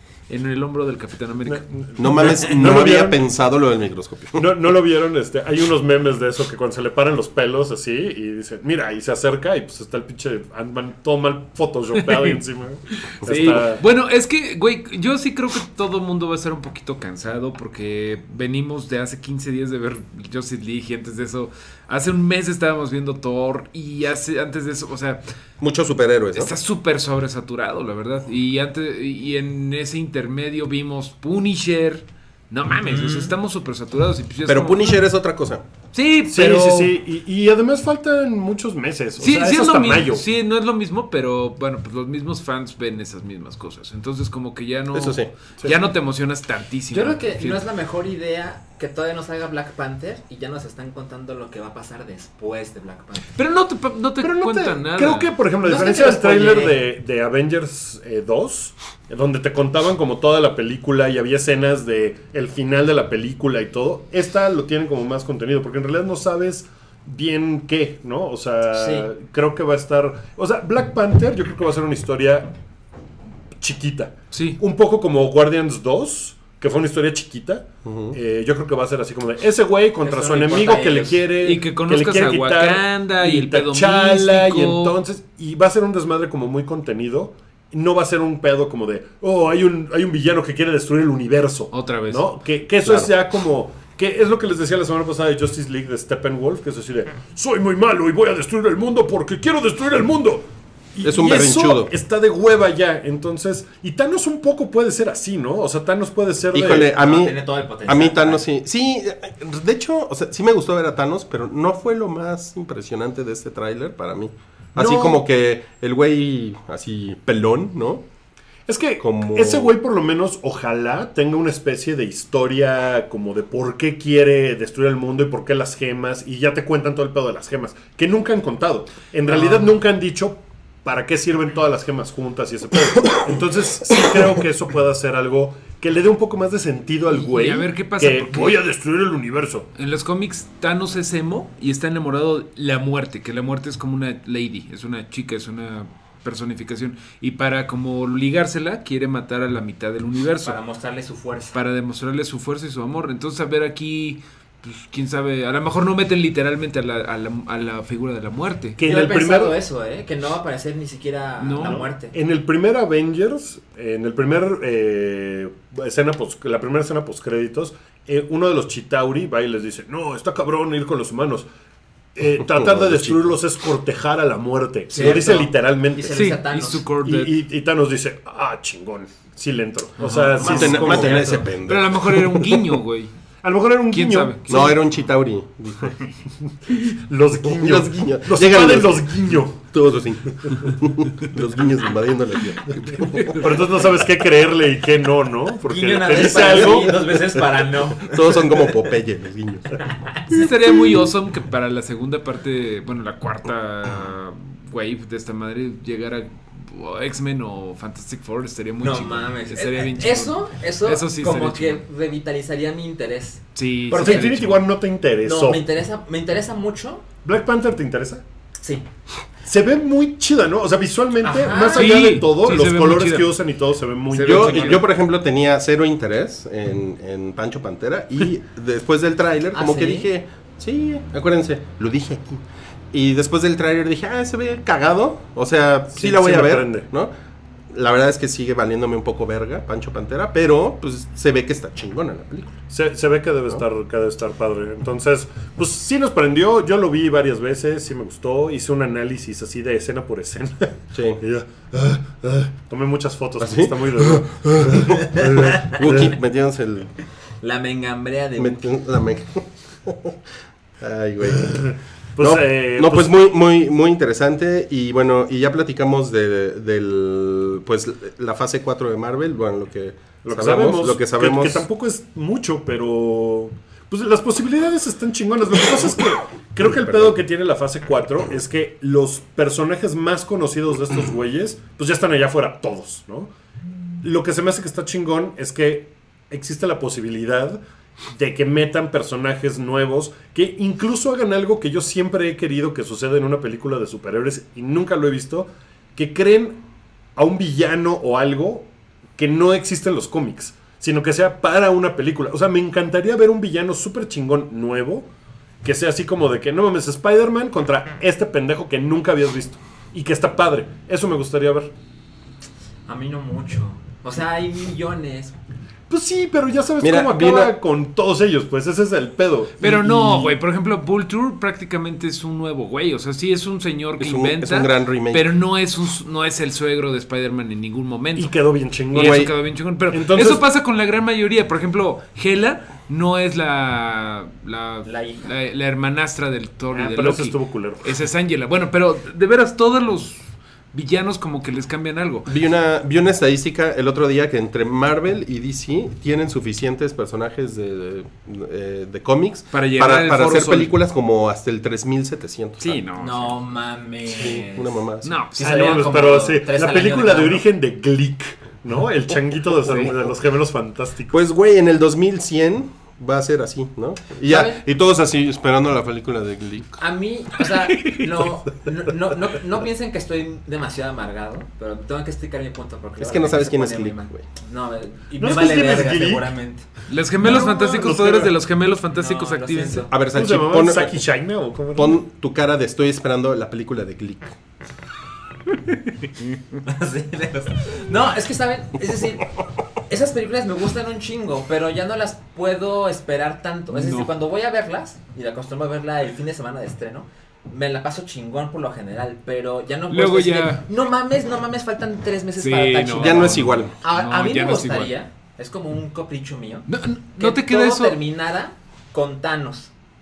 en el hombro del Capitán América. No mames, ¿No no, lo había vieron? pensado lo del microscopio. No, no lo vieron, este, hay unos memes de eso que cuando se le paran los pelos así y dicen, mira, y se acerca y pues está el pinche Ant-Man todo mal photoshopeado y encima. Sí. Está- Bueno, es que, güey, yo sí creo que todo el mundo va a estar un poquito cansado porque venimos de hace 15 días de ver Justice League y antes de eso, hace un mes estábamos viendo Thor y hace antes de eso, o sea, Muchos superhéroes, ¿no? Está súper sobresaturado, la verdad. Y antes y en ese intermedio vimos Punisher. No mames, o sea, estamos sobresaturados. Y pues ya es Pero como- Punisher es otra cosa. Sí, Sí, pero... sí, sí. Y, y además faltan muchos meses. O Sí, sea, sí es es lo hasta mismo. mayo. Sí, no es lo mismo, pero bueno, pues los mismos fans ven esas mismas cosas. Entonces, como que ya no. Eso sí. Sí. Ya no te emocionas tantísimo. Yo creo que Sí. no es la mejor idea que todavía no salga Black Panther y ya nos están contando lo que va a pasar después de Black Panther. Pero no te, no te Pero no te- cuentan nada. Creo que, por ejemplo, a No es que diferencia te del lo spoileé. tráiler de, de Avengers eh, 2, eh, donde te contaban como toda la película y había escenas de el final de la película y todo, esta lo tienen como más contenido, porque en realidad no sabes bien qué, ¿no? O sea, Sí. creo que va a estar... O sea, Black Panther yo creo que va a ser una historia chiquita. Sí. Un poco como Guardians 2, que fue una historia chiquita. Eh, yo creo que va a ser así como de ese güey contra Eso su no le enemigo importa a que le ellos. quiere. Y que conozcas a Wakanda y el pedo T'Challa, Y místico. entonces. Y va a ser un desmadre como muy contenido. No va a ser un pedo como de. Oh, hay un, hay un villano que quiere destruir el universo. Otra vez. ¿No? Que, que eso Claro. es ya como. Que es lo que les decía la semana pasada de Justice League de Steppenwolf, que es así de soy muy malo y voy a destruir el mundo porque quiero destruir el mundo. Y- Es un y eso berrinchudo. está de hueva ya. Entonces, y Thanos un poco puede ser así, ¿no? O sea, Thanos puede ser de- Híjole, a mí, tiene todo ¿eh? el a potencial. mí Thanos sí. Sí, de hecho, o sea, sí me gustó ver a Thanos, pero no fue lo más impresionante de este tráiler para mí. Así No. como que el güey, así pelón, ¿no? Es que Como- ese güey por lo menos ojalá tenga una especie de historia como de por qué quiere destruir el mundo y por qué las gemas y ya te cuentan todo el pedo de las gemas, que nunca han contado. En realidad nunca han dicho para qué sirven todas las gemas juntas y ese pedo. Entonces sí creo que eso pueda ser algo que le dé un poco más de sentido al Y- güey. y a ver qué pasa, que porque- voy a destruir el universo. En los cómics, Thanos es emo y está enamorado de la muerte, que la muerte es como una lady, es una chica, es una personificación. Y para como ligársela, quiere matar a la mitad del universo. Para Para, mostrarle su fuerza. demostrarle su fuerza y su amor. Entonces, a ver aquí, pues, quién sabe, a lo mejor no meten literalmente a la, a la- a la figura de la muerte. Que Yo en he el primer pensado eso, ¿eh? Que no va a aparecer ni siquiera No. la muerte. En el primer Avengers, en el primer eh, escena post- la primera escena post créditos, uno de los Chitauri va y les dice, no, está cabrón ir con los humanos. Eh, tratar de Los destruirlos es cortejar a la muerte. Cierto. Lo dice literalmente. Y Y, se lo Sí, dice a y Thanos. su core death. y, y Thanos dice, ah, chingón, sí le entro. O sea, sí, Maten, es como- maten a ese Pero a pendejo. lo mejor era un guiño, güey. a lo mejor era un ¿Quién guiño. sabe? No, era un Chitauri, dijo. Los guiños. Los guiños. Los Llegan padres los- los guiños. Todos así. Los guiños invadiendo la tierra. Pero entonces no sabes qué creerle y qué no, ¿no? Porque Guiño una te vez dice para algo. sí, dos veces para no. Todos son como Popeye, los guiños. Sí, sería muy awesome que para la segunda parte, bueno, la cuarta wave de esta madre llegara o X-Men o Fantastic Four, estaría muy No chingón. mames. Estaría Eh, bien chingón. eso, eso, Eso sí como que estaría revitalizaría mi interés. Sí, Pero sí, estaría Infinity chingón. War no te interesó. No, me interesa, me interesa mucho. ¿Black Panther te interesa? Sí. Se ve muy chida, ¿no? O sea, visualmente, Ajá. más allá Sí, de todo, sí, se los ve muy colores chida. que usan y todo se ven muy Se ve Yo, chingón. yo, por ejemplo, tenía cero interés en, en Pancho Pantera y después del tráiler, ¿Ah, como que sí? dije, sí, acuérdense, lo dije aquí. Y después del tráiler dije, ah, se ve cagado, o sea, sí, Sí, la voy sí a me ver, prende. ¿no? La verdad es que sigue valiéndome un poco verga Pancho Pantera, pero pues se ve que está chingona la película. Se, se ve que debe, estar, que debe estar padre. Entonces, pues sí nos prendió. Yo lo vi varias veces, sí me gustó. Hice un análisis así de escena por escena. Sí. Y ya, ah, ah. Tomé muchas fotos. ¿Ah, sí? Está muy de... Wookie metiéndose el... La mengambrea de. metiéndose la me- Ay, güey. Pues, no, eh, no, pues, muy, muy, muy interesante. Y bueno, y ya platicamos de, del pues la fase 4 de Marvel. Bueno, lo que, lo que sabemos, lo que sabemos. Que, tampoco es mucho, pero. Pues las posibilidades están chingonas. Lo que pasa es que creo que el Perdón. pedo que tiene la fase 4 es que los personajes más conocidos de estos güeyes, pues ya están allá afuera todos, ¿no? Lo que se me hace que está chingón es que existe la posibilidad de que metan personajes nuevos, que incluso hagan algo que yo siempre he querido que suceda en una película de superhéroes y nunca lo he visto, que creen a un villano o algo que no existe en los cómics, sino que sea para una película. O sea, me encantaría ver un villano súper chingón nuevo, que sea así como de que, no mames, Spider-Man contra este pendejo que nunca habías visto y que está padre. Eso me gustaría ver. A mí no mucho. O sea, hay millones. Pues sí, pero ya sabes Mira, cómo acaba viene- con todos ellos, pues ese es el pedo. Pero Y- no, y- güey. Por ejemplo, Vulture prácticamente es un nuevo güey. O sea, sí es un señor que Es un- inventa. es un gran remake. Pero no es, un- no es el suegro de Spider-Man en ningún momento. Y quedó bien Y chingón. eso Güey. quedó bien chingón. Pero Entonces- eso pasa con la gran mayoría. Por ejemplo, Hela no es la la, La hija. la- la hermanastra del Thor y Ah, de pero eso Loki. estuvo culero. Esa es Angela. Bueno, pero de veras, todos los villanos como que les cambian algo. Vi una, vi una estadística el otro día que entre Marvel y DC tienen suficientes personajes de, de, eh, de cómics Para llenar el para Foro hacer Sol. películas como hasta el 3700. Sí, ¿sabes? no. No mames. Una mamá. así. No, Sí, pues, Ah, salían no, como pero sí, tres la al año película de de cada origen de Glick, ¿no? El changuito de, de los gemelos fantásticos. Pues, güey, en el 2100 va a ser así, ¿no? Y, ¿Saben? ya, y todos así esperando la película de Glick. A mí, o sea, no, no, no, no, no piensen que estoy demasiado amargado, pero tengo que explicar mi punto. Porque Es luego que no la gente sabes se quién es pone muy Glick, mal. güey. No, y ¿No me sabes vale quién es verga Glick? seguramente. Los gemelos No, fantásticos, los poderes gemelos. de los gemelos fantásticos, No, lo actívense. siento. A ver, ¿Cómo se Salchi, llamaba? pon, ¿Saki Shaina o cómo era? pon tu cara de estoy esperando la película de Glick. Así de los- No, es que saben, es decir, esas películas me gustan un chingo, pero ya no las puedo esperar tanto. Es decir, No. cuando voy a verlas, y la acostumbro a verla el fin de semana de estreno, me la paso chingón por lo general, pero ya no puedo Luego decir, ya- no mames, no mames, faltan tres meses Sí, para no. Tachi. Ya no es igual. A, a No, mí ya me no es gustaría, es, como un capricho mío, No, no- que no te queda todo eso. terminara con Thanos.